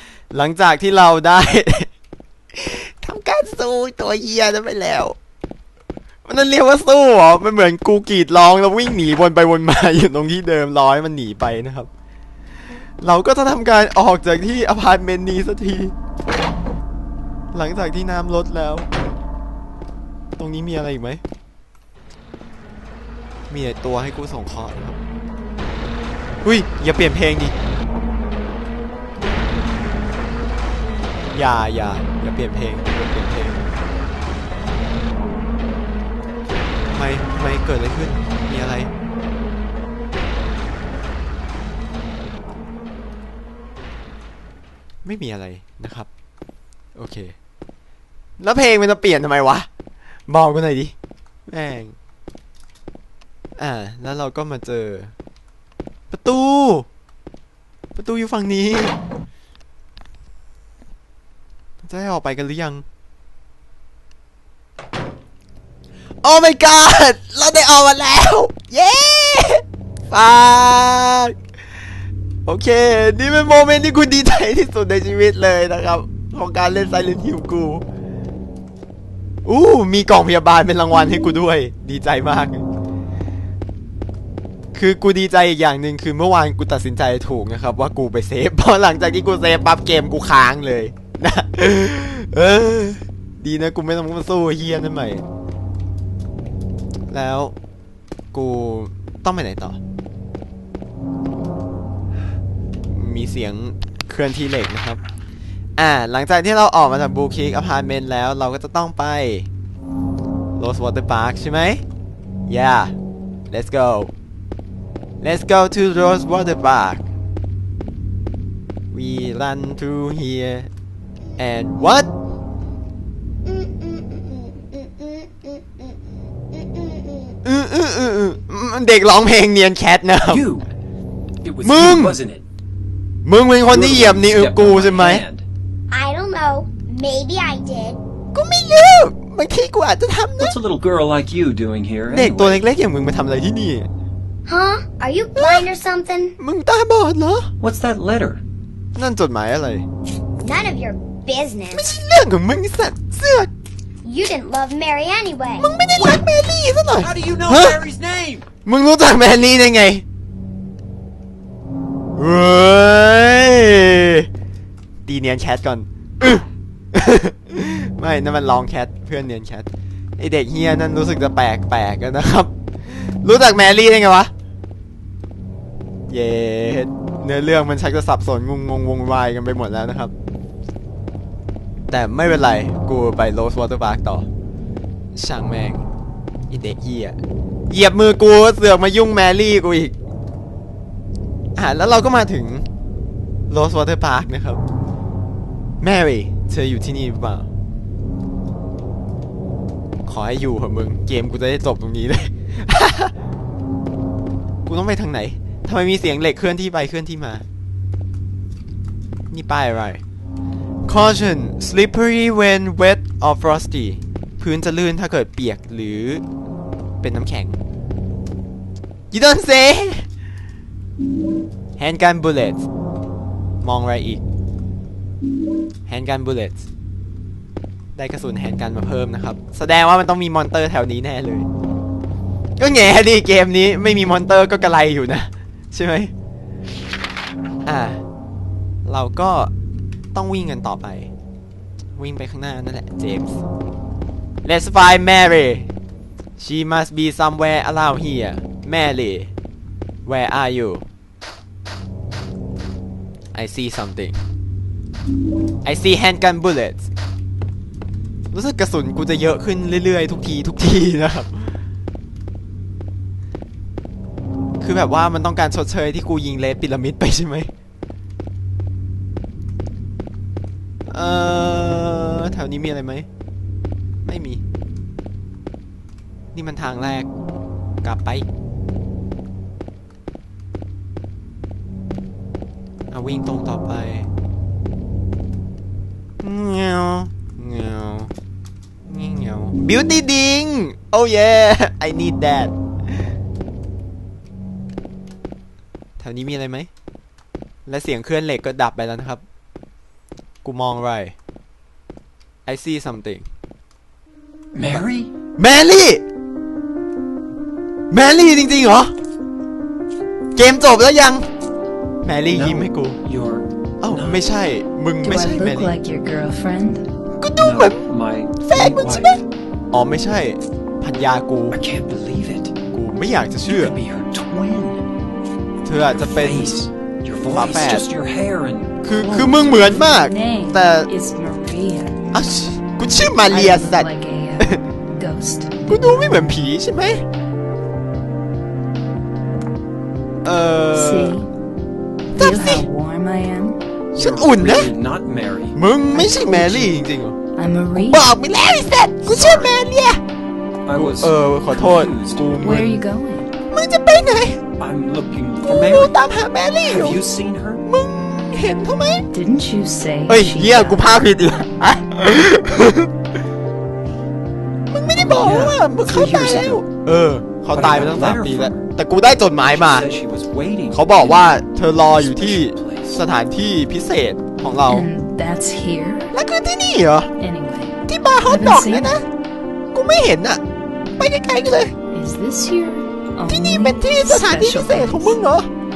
หลังจากที่เราได้ ทำการสู้ตัวเฮียนั้นไปแล้ว มันนั่นเรียกว่าสู้เหรอ มันเหมือนกูกรีดร้องแล้ววิ่งหนีวนไปวนมาอยู่ตรงที่เดิมร้อยมันหนีไปนะครับ เราก็จะทำการออกจากที่อพาร์ตเมนต์นี้สักที หลังจากที่น้ำลดแล้ว ตรงนี้มีอะไรอีกไหม มีต่ตัวให้กูส่งเคราะห์นะครับ อุ้ยอย่าเปลี่ยนเพลงดิอย่าอย่าอย่าเปลี่ยนเพลงอย่าเปลี่ยนเพลงทำไมทำไมเกิดอะไรขึ้นมีอะไรไม่มีอะไรนะครับ โอเค แล้วเพลงมันจะเปลี่ยนทำไมวะ บอกกูหน่อยดิ แม่ง อ่า แล้วเราก็มาเจอ ประตู ประตูอยู่ฝั่งนี้ จะให้ออกไปกันหรือยัง โอ้ my god เราได้ออกมาแล้ว เย้ฟากโอเค นี่เป็นโมเมนต์ที่กูดีใจที่สุดในชีวิตเลยนะครับ ของการเล่น Silent Hill กูอู้มีกล่องพยาบาลเป็นรางวัลให้กูด้วย ดีใจมาก คือกูดีใจอีกอย่างหนึ่งคือเมื่อวานกูตัดสินใจถูกนะครับ ว่ากูไปเซฟเพราะหลังจากที่กูเซฟปั๊บเกมกูค้างเลยนะเออ ดีนะกูไม่ต้องมาสู้เฮียนั่นใหม่ แล้วกูต้องไปไหนต่อ มีเสียงเคลื่อนที่เหล็กนะครับ อ่า หลังจากที่เราออกมาจากบูคิกอพาร์ตเมนต์แล้วเราก็จะต้องไป Rose Water Park ใช่ไหม yeah let's go let's go to Rose Water Park we run through here and what อืออืออืออือมันเด็กร้องเพลงเนียนแคทนะครับ You. It was Mung. you, wasn't it? มึงเป็นคน You're ที่ the เหยียบ one who นิ้ว stepped กู on my ใช่ไหม hand. I don't know. Maybe I did. กูไม่รู้บางทีกูอาจจะทำนะ What's a little girl like you doing here? เด็กตัว Anyway? เล็กๆอย่างมึงมาทำอะไรที่นี่ Huh? Are you blind or something? มึงตาบอดเหรอ What's that letter? นั่นจดหมายอะไร None of your ไม่ business. ใช่เรื่องของมึงไอ้สัตว์เสือก You didn't love Mary anyway. มึงไม่ได้รักแมรี่ซะหน่อย How do you know Huh? Mary's name? มึงรู้จักแมรี่ได้ไง เฮ้ย ตีเนียนแคทก่อนอื้อไม่นั่นมันลองแคทเพื่อนเนียนแคทไอเด็กเฮียนั่นรู้สึกจะแปลกแปลกกันนะครับ รู้จักแมรี่ได้ไงวะ เย้เนื้อเรื่องมันชักจะสับสนงงงงวงวายกันไปหมดแล้วนะครับ แต่ไม่เป็นไร กูไปโรสวอเตอร์พาร์คต่อ ช่างแม่งไอเด็กเฮียเหยียบมือกูเสือกมายุ่งแมรี่กูอีกอ่าแล้วเราก็มาถึงโรสวอเตอร์พาร์คนะครับ แมรี่ เธออยู่ที่นี่หรือเปล่า ขอให้อยู่เถอะมึง เกมกูจะได้จบตรงนี้เลย กูต้องไปทางไหน ทำไมมีเสียงเหล็กเคลื่อนที่ไปเคลื่อนที่มา นี่ป้ายอะไร Caution slippery when wet or frosty พื้นจะลื่นถ้าเกิดเปียกหรือเป็นน้ำแข็ง You don't say Handgun bullets มองอะไรอีก Handgun bullets ได้กระสุนแฮนกันมาเพิ่มนะครับ แสดงว่ามันต้องมีมอนเตอร์แถวนี้แน่เลย ก็แง่ดิเกมนี้ไม่มีมอนเตอร์ก็กระไรอยู่นะ ใช่ไหมอ่า เราก็ต้องวิ่งกันต่อไป วิ่งไปข้างหน้านั่นแหละเจมส์ Let's find Mary She must be somewhere around here Mary Where are you I see something I see handgun bullets รู้สึกกระสุนกูจะเยอะขึ้นเรื่อยๆ ทุกทีทุกทีนะครับ คือแบบว่ามันต้องการชดเชยที่กูยิงเลสพีระมิดไปใช่ไหมเออแถวนี้มีอะไรไหม ไม่มี นี่มันทางแรก กลับไปเอาวิ่งตรงต่อไปเงาเงาเงา beauty ding oh yeah I need that วนี้มีอะไรไหม และเสียงเคลื่อนเหล็กก็ดับไปแล้วนะครับ กูมองอะไร I see something Mary? แมรี่แมรี่จริงๆเหรอ เกมจบแล้วยัง แมรี่ยิ้มให้กู You're เอ้าไม่ใช่ มึง Do ไม่ I ใช่แม look รี่ like your girlfriend? ก็ดูเหมือน not my แฟนมึงใช่ไหม wife. อ๋อไม่ใช่พันยากู I can't believe it. กูไม่อยากจะ You เชื่อ could be her twin. เธออาจจะเป็น Face, your My voice, bad. just your hair and คือคือมึงเหมือนมาก Name แต่ is Maria. อ้าวกูชื่อมา I เรีย look สัตว์ like a uh, ghost. กูดูไม่เหมือนผีใช่ไหมเออ See? Stop Feel see. how warm I am? ฉันอุ่นนะ really not Mary. มึงไม่ใช่แมรี่จริงๆเหรอ I'm Maria. บอกไปแล้วไอ้สัตว์กูชื่อแมเรีย I was เออขอโทษ confused. กูมึ Where น are you going? มึงจะไปไหน I'm looking กู for ดู Mary. ตามหาแมรี่อยู่ Have you seen her? มึงเห็นเขาไหม Didn't you say เฮ้ย she เฮียกู died? พาผิดอีกอะมึงไม่ได้บอกว่ามึงเขาตายแล้ว เออ เขาตายไปตั้งสามปีแล้ว แต่กูได้จดหมายมา Said she was waiting. เขาบอกว่าเธอรออยู่ที่สถานที่พิเศษของเรา And that's here? แล้วคือที่นี่เหรอ Anyway, ที่บาร์ฮอตดอกเนี่ยนะ กูไม่เห็นอะไปไกลๆกันเลย is this your ที่นี่ only เป็นที่สถานที่พิ special เศษของมึง place? เหรอ